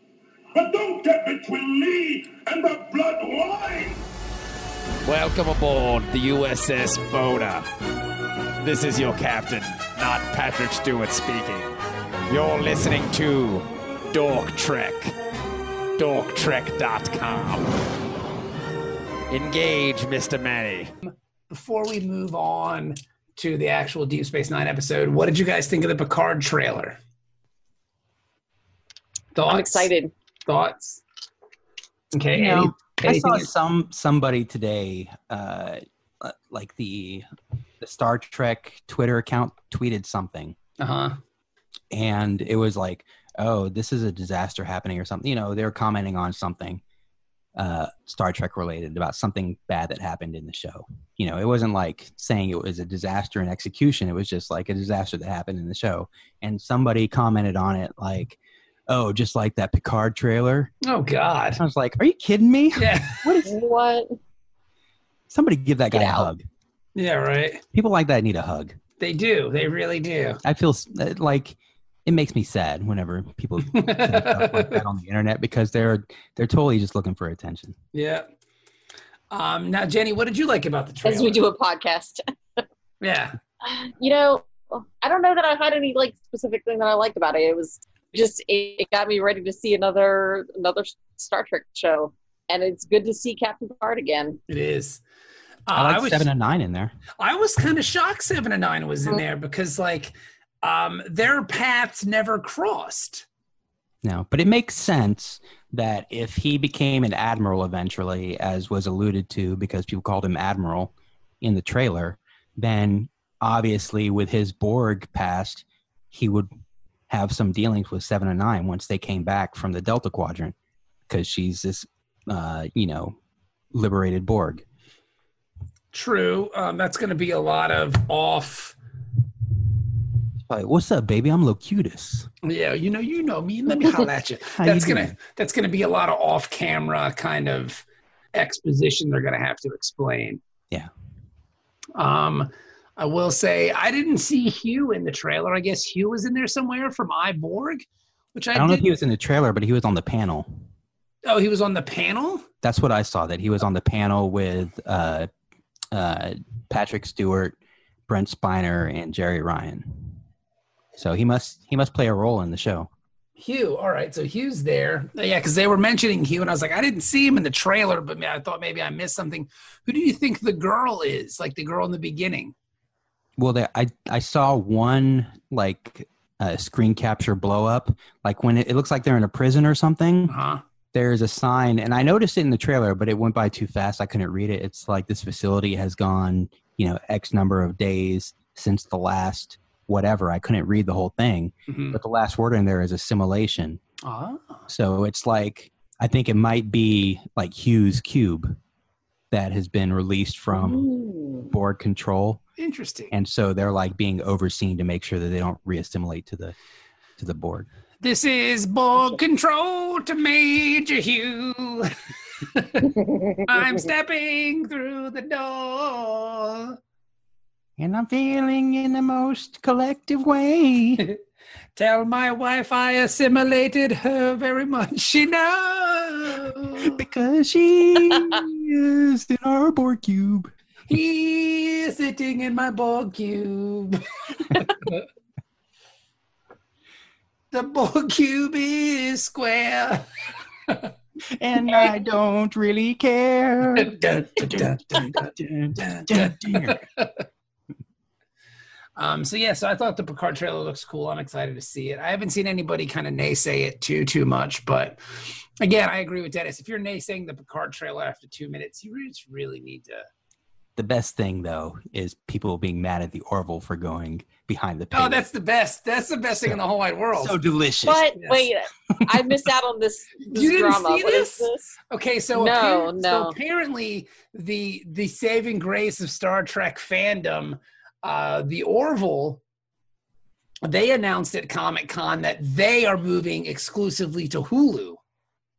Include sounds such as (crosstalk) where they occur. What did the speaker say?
but don't get between me and the blood wine. Welcome aboard the USS Boda. This is your captain, not Patrick Stewart speaking. You're listening to Dork Trek. DorkTrek.com. Engage, Mr. Manny. Before we move on to the actual Deep Space Nine episode, what did you guys think of the Picard trailer? Thoughts? I'm (laughs) excited. Thoughts? Okay. No. any- I anything saw some somebody today, uh, uh, like the the Star Trek Twitter account tweeted something, Uh huh. and it was like, "Oh, this is a disaster happening" or something. You know, they were commenting on something uh, Star Trek related about something bad that happened in the show. You know, it wasn't like saying it was a disaster in execution. It was just like a disaster that happened in the show, and somebody commented on it like, "Oh, just like that Picard trailer." Oh God. (laughs) I was like, "Are you kidding me?" Yeah. What? Somebody give that guy Get a out. hug. Yeah. Right. People like that need a hug. They do. They really do. I feel s- uh, like it makes me sad whenever people say stuff like that on the internet because they're they're totally just looking for attention. yeah. Um. Now, Jenny, what did you like about the trailer? As we do a podcast. (laughs) Yeah. You know, I don't know that I had any like specific thing that I liked about it. It was just it, it got me ready to see another another Star Trek show, and it's good to see Captain Picard again. It is. Uh, I like was seven and nine in there. I was kind of shocked seven and nine was in Uh-huh. Mhm. there because like um their paths never crossed. No, but it makes sense that if he became an admiral eventually, as was alluded to, because people called him admiral in the trailer, then obviously with his Borg past, he would have some dealings with Seven and Nine once they came back from the Delta Quadrant, because she's this, uh, you know, liberated Borg. True. Um, that's going to be a lot of off. She's probably, What's up, baby? I'm Locutus. Yeah, you know, you know me. Let me holler at you. (laughs) How you That's doing? gonna that's gonna be a lot of off camera kind of exposition. They're gonna have to explain. Yeah. Um, I will say I didn't see Hugh in the trailer. I guess Hugh was in there somewhere from iBorg, which I, I don't know if did. he was in the trailer, but he was on the panel. oh, he was on the panel. that's what I saw. That he was on the panel with uh, uh, Patrick Stewart, Brent Spiner, and Jerry Ryan. So he must he must play a role in the show. Hugh. All right, so Hugh's there. Uh, Yeah, because they were mentioning Hugh, and I was like, I didn't see him in the trailer, but I thought maybe I missed something. Who do you think the girl is? Like the girl in the beginning? Well, there, I I saw one like uh, screen capture blow up, like when it, it looks like they're in a prison or something. Huh? There's a sign, and I noticed it in the trailer, but it went by too fast. I couldn't read it. It's like this facility has gone, you know, X number of days since the last whatever. I couldn't read the whole thing, Mhm. but the last word in there is assimilation. Ah. So it's like I think it might be like Hughes Cube that has been released Mm-hmm. from Ooh. board control, Interesting. and so they're like being overseen to make sure that they don't reassimilate to the to the board. This is Borg Control to Major Hugh. (laughs) I'm stepping through the door. And I'm feeling in the most collective way. Tell my wife I assimilated her very much. She knows. Because she is in our board cube. He's sitting in my ball cube. (laughs) the ball cube is square. And I don't really (laughs) care. um, so yeah, so I thought the Picard trailer looks cool. I'm excited to see it. I haven't seen anybody kind of naysay it too too much, but again, I agree with Dennis. If you're naysaying the Picard trailer after two minutes, you just really need to. The best thing though is people being mad at the Orville for going behind the paywall. Oh, that's the best. That's the best thing in the whole wide world. so delicious. But Yes. wait, I missed out (laughs) on this, this You didn't drama. see What this? is this? Okay, so, No, apparent- so no. apparently the the saving grace of Star Trek fandom, uh, the Orville, they announced at Comic Con that they are moving exclusively to Hulu,